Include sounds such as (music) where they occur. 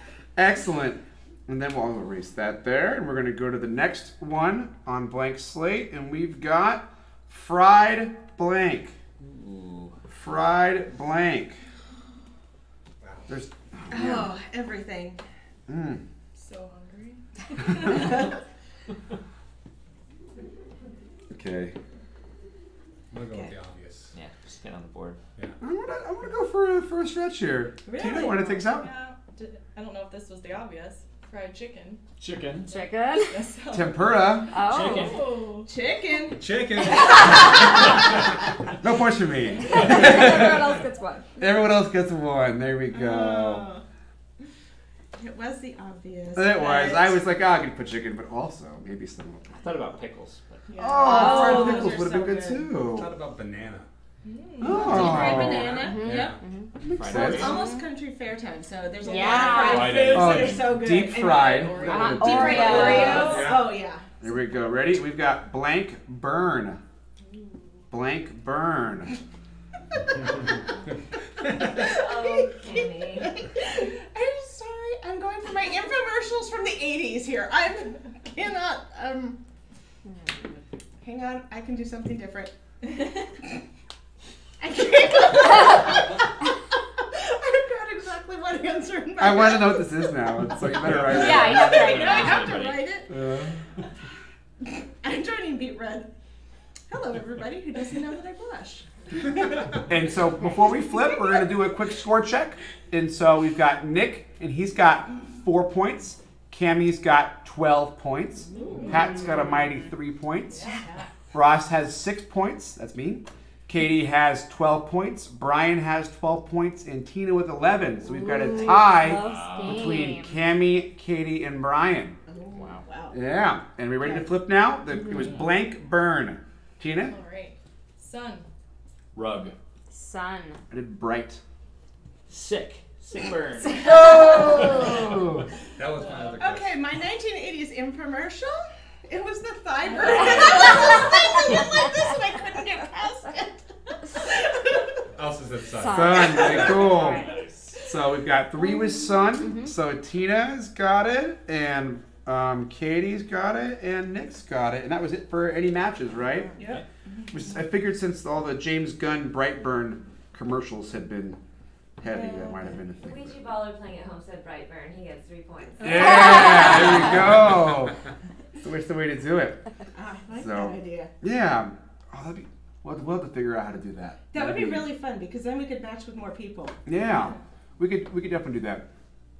Excellent. And then we'll erase that there. And we're going to go to the next one on blank slate. And we've got fried blank. Ooh. Fried blank. There's. Oh, everything. Mm. So hungry. Okay. I'm gonna go with Okay. the obvious. Yeah, just get on the board. Yeah. I'm gonna, I'm gonna go for a, for a stretch here. Tina, want to take us out? Yeah. D- I don't know if this was the obvious. Fried chicken. Chicken. Chicken. Yes. Tempura. Oh. Chicken. Oh. Chicken. Chicken. (laughs) No points for me. (laughs) Everyone else gets one. Everyone else gets one. There we go. Oh. It was the obvious. it was. I was like, oh, I could put chicken, but also maybe some. I thought about pickles, but Yeah. Oh, fried those pickles would have been so good Thought about banana. Oh, Fried banana. Mhm. Yeah. Makes Fried sense. It's almost country fair time, so there's a Yeah. lot of fried Fried foods eggs. that Oh, are so good. deep fried. Oreo. Uh-huh. Deep fried Oreos. Oreos. Yeah. Oh yeah. Here we go. Ready? We've got blank burn. Blank burn. (laughs) (laughs) (laughs) Oh, Kenny. I'm sorry. I'm going for my infomercials from the 80s here. I'm cannot. Um. Hang on. I can do something different. (laughs) I can't. (laughs) I've got exactly one answer in my I want to know what this is now, so you better write it. Yeah, you have to write it I down. have to write it. Uh, (laughs) I'm joining Beet Red. Hello, everybody who doesn't know that I blush. And so before we flip, we're gonna do a quick score check. And so we've got Nick, and he's got four points. Kami's got twelve points. Pat's got a mighty three points. Ross has six points. That's me. Katie has 12 points. Brian has 12 points, and Tina with 11. So we've got a tie between game. Kami, Katie, and Brian. Wow. Wow. Yeah. And we ready to flip now? The, it was blank burn. Tina? All right. Sun. Rug. Sun. I did bright. Sick. Sick burn. (laughs) (laughs) Oh! That was my other question. Okay, my 1980s infomercial. It was the thigh (laughs) burn. I was thinking it like this, and I couldn't get past it. Elsa said sun. Sun. Sun. Very cool. Nice. So we've got three with Sun. Mm-hmm. So Tina's got it, and um, Katie's got it, and Nick's got it. And that was it for any matches, right? Yeah. Which I figured since all the James Gunn Brightburn commercials had been heavy, that might have been a thing. Ouija baller playing at home said Brightburn. He gets three points. Yeah, there we go. (laughs) So what's the way to do it? Ah, I like So- that idea. Yeah. Oh, that'd be. We'll, we'll have to figure out how to do that. That That'd be really fun because then we could match with more people. Yeah, we could we could definitely do that.